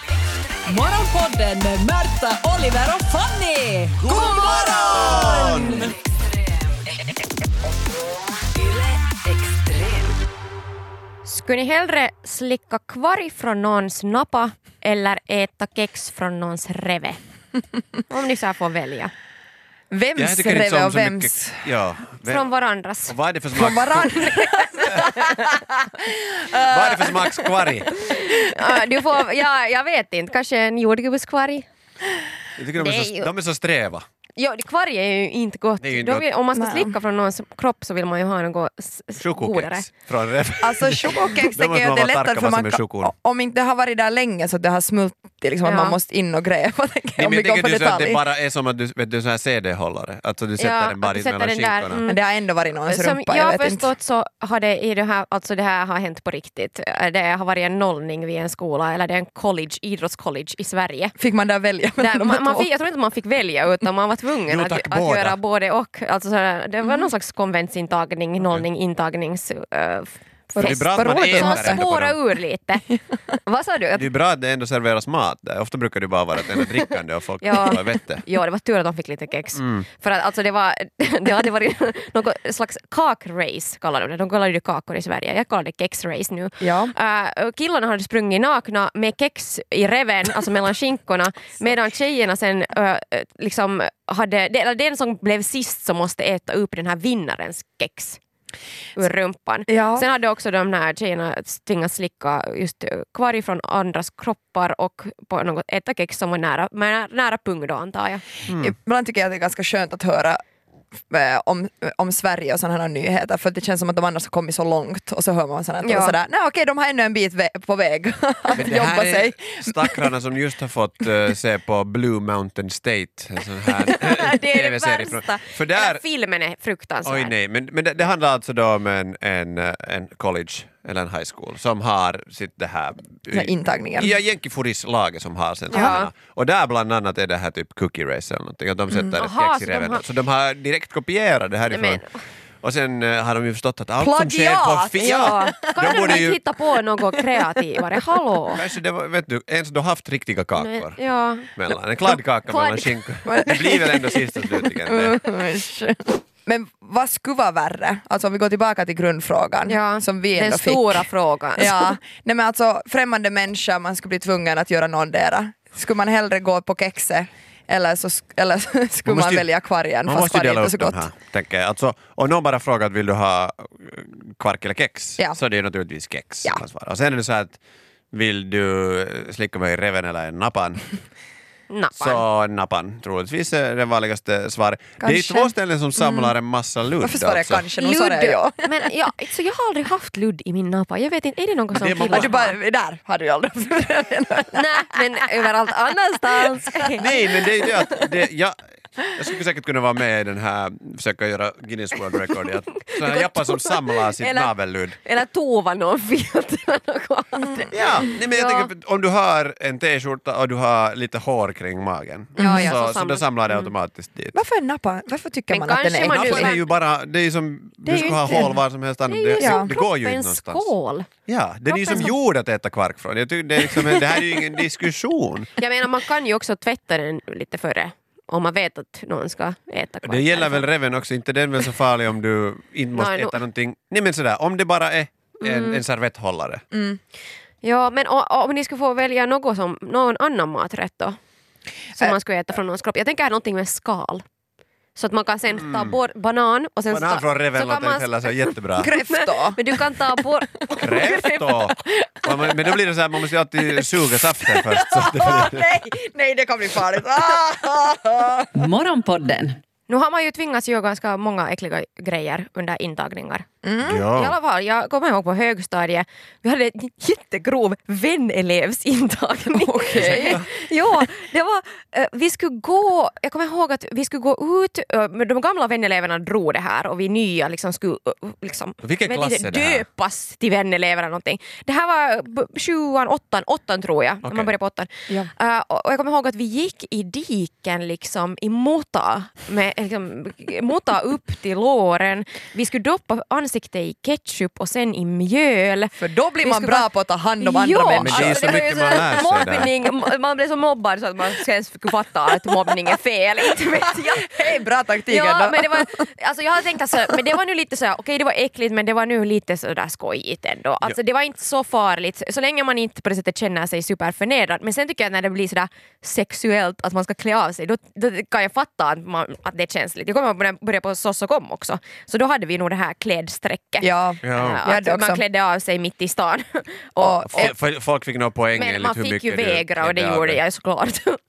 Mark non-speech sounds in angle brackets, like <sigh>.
Morgonpodden med Märta, Oliver och Fanny! God morgon! Skulle ni hellre slicka kvarg från någons napa eller äta kex från <laughs> någons reve? Om ni så här får välja. Jag Vems tycker inte reve så om och så vems? mycket... Ja, vem, Från varandras. och vad är det för smak? Från varandra. <laughs> Vad är det för smak skvarg? Ah, du får, ja, jag vet inte, kanske en jordgubbskvarg? Jag tycker de är, Det är så, ju- de är så sträva. Ja, kvarg är ju inte gott. Det är ju inte Då vill, om man ska Nej. slicka från någons kropp så vill man ju ha något s- s- godare. Chokokex från Rev. Alltså <laughs> chokokex Då måste tycker jag man det är vara lättare tarkka för vad som man är kan, chokon. om inte det har varit där länge så det har smult liksom, att Ja. <laughs> man måste in och gräva. tänker jag, <laughs> Nej, om men vi jag går tänker på att det är så att det detalj. bara är som att du vet, du är sån här CD-hållare, alltså du sätter Ja, den att bara du in sätter mellan den där, skinkorna. mm. Men det har ändå varit någons Som rumpa, jag jag har vet inte. förstått så har det i det här, alltså det här har hänt på riktigt. Eh, Det har varit en nollning vid en skola eller det är en college, idrottscollege i Sverige. Fick man där välja Nej, mellan de man, här man två? fick, jag tror inte man fick välja utan man var tvungen Jo, att, tack, att båda. göra både och. Alltså, så här, det var någon slags konventsintagning, nollning, intagnings... Uh, Det är bra att Vad man roligt att enar höra. ändå på spåra dem. ur lite. <laughs> Vad sa du? Att, Det är bra att det ändå serveras mat där. Ofta brukar det bara vara ett enda drickande och folk Ja. tappar vettet. ja, det var tur att de fick lite kex. Mm. För att alltså det, var, <laughs> det hade varit något slags kakrace kallade de det. De kallade ju kakor i Sverige. Jag kallade det kexrace nu. Ja. Äh, och killarna hade sprungit nakna med kex i reven, alltså mellan <laughs> skinkorna, medan tjejerna sen äh, liksom hade, det- eller den som blev sist som måste äta upp den här vinnarens kex ur rumpan. Ja. Sen hade också de här tjejerna tvingats slicka just äh, kvar från andras kroppar och på något, äta kex som var nära, men nära pung då antar jag. Mm. Ibland tycker jag att det är ganska skönt att höra eh, om, om Sverige och sådana här nyheter för det känns som att de annars har kommit så långt och så hör man sådana här Ja. ja. sådär, nej okej de har ännu en bit vä- på väg <laughs> att Men det jobba här är sig. stackarna som just har fått eh, se på Blue Mountain State, en sån här <laughs> det är <laughs> det TV-serie från- värsta. För där, Hela filmen är fruktansvärd. Oj nej, men, men det, det handlar alltså då om en, en, eh, en college eller en high school som har sitt det här... Den här intagningen. Ja, jänkifurislaget som har sen Ja. sådana. Och där bland annat är det här typ cookie race eller någonting, att de sätter ett Mm. Aha, kex i så de reven. har- Så de har direkt kopierat det härifrån. Men- Och sen eh, har de ju förstått att allt som Plagiat! sker på Ja. Fia... Kan de de borde inte ju... hitta på något kreativare? <laughs> Hallå! Kanske det var, vet du, ens de har haft riktiga kakor. Men, ja. Mellan, en kladdkaka Kladd- mellan skinkorna. Det blir väl ändå sist och Mm, slutligen det. Men vad skulle vara värre? Alltså om vi går tillbaka till grundfrågan Ja, som vi ändå den fick. stora frågan. <laughs> Ja, nej men alltså främmande människa, man skulle bli tvungen att göra någondera. Skulle man hellre gå på kexet eller så sk- eller så skulle Man man, måste ju- välja kvargen Man fast måste ju kvargen dela inte är upp så de gott. här. Tänker jag. Alltså, om någon bara frågar att vill du ha eh, kvark eller kex, Ja. så det är ju naturligtvis kex. Ja. man svarar. Och sen är det så här att vill du eh, slicka mig i reven eller i nappan, Nappan. så nappan troligtvis är det vanligaste svaret. Det är Kanske. Mm. två ställen som samlar en massa ludd alltså. Varför svarar jag också. kanske? Nog svarar jag ja. Men ja, så jag har aldrig haft ludd i min napa. Jag vet inte, är det någon som det är man killar Du bara, där hade jag aldrig har? Nej, men överallt <laughs> annanstans. Nej, men det är ju det att det, jag, jag skulle säkert kunna vara med i den här, försöka göra Guinness World <laughs> Record i att sådana här jappar som samlar sitt Eller- navelludd. Eller tova någon filt eller något annat. Ja, nej, men jag Ja. tänker att om du har en t-skjorta och du har lite hår kring magen Ja, ja, så, så så, samlar- då samlar det automatiskt dit. Varför är nappa, varför tycker Men man att den kanske är man nu- Nappen äcklig? är ju bara, det är ju som, är du skulle ju ha inte- hål var som helst annars, det, som det, går ju inte kroppens någonstans. skål. Ja, det är ju som Kroppens- jord att äta kvark från. Jag tycker, det, är liksom, det här är ju ingen diskussion. Jag menar, man kan ju också tvätta den lite före om man vet att någon ska äta kvar. Det gäller väl reven också, inte den väl så farlig om du inte måste Nej, nu- äta någonting. Nej men sådär, om det bara är en, en servetthållare. Ja, men o- om ni skulle få välja något som, någon annan maträtt då? Som Ä- man skulle äta från någons kropp. Jag tänker här någonting med skal. Så att man kan sen ta bort banan och sen... Mm. Banan ta- från reven så kan låter man- inte heller <laughs> så jättebra. Kräftå? Men du kan ta bort... <laughs> Kräftå! Man- man- Men då blir det så här, man måste ju alltid suga saften först. Så att det blir... nej, nej, det kan bli <laughs> farligt. Ah! Morgonpodden <laughs> Nu har man ju tvingats göra ganska många äckliga grejer under intagningar. I Ja. alla fall, jag kommer ihåg på högstadiet, vi hade en jättegrov <laughs> vänelevsintagning. Okej. ja, det var, eh, vi skulle gå, jag kommer ihåg att vi skulle gå ut, eh, men de gamla väneleverna drog det här och vi nya liksom skulle eh, liksom, Vilken vet klass inte, är det här? döpas till vänelever eller någonting. Det här var b- sjuan, åttan, åttan tror jag, när Okej. man började på åttan. Ja. Eh, och och jag kommer ihåg att vi gick i diken liksom eh, i mota, med, liksom, mota upp till låren. Vi skulle doppa ans- ansiktet i ketchup och sen i mjöl. För då blir Vi man skulle bra bara- alltså, på att ta hand om andra men det är människor. ju så var mycket sån man lär sig där. mobbning, mo- Man blev så mobbad så att man inte ens skulle fatta att mobbning är fel. Inte <laughs> vet jag. Hej, bra taktik Ja, ändå. men det var, alltså jag hade tänkt att så, men det var nu lite så här, okej det var äckligt men det var nu lite sådär skojigt ändå. Alltså det var inte så farligt, så länge man inte på det sättet känner sig superförnedrad. Men sen tycker jag att när det blir sådär sexuellt, att man ska klä av sig, då, då kan jag fatta att, man, att det är känsligt. Jag kommer ihåg när jag började på Sossokom också, så då hade vi nog det här klädstrecket. Ja. Ja. Äh, Jag Att hade också. man klädde av sig mitt i stan. Och, Och- och, Fol- fol- Folk fick några poäng Eh. men enligt man hur fick mycket ju du vägra och det klädde av gjorde dig. jag Mm. såklart.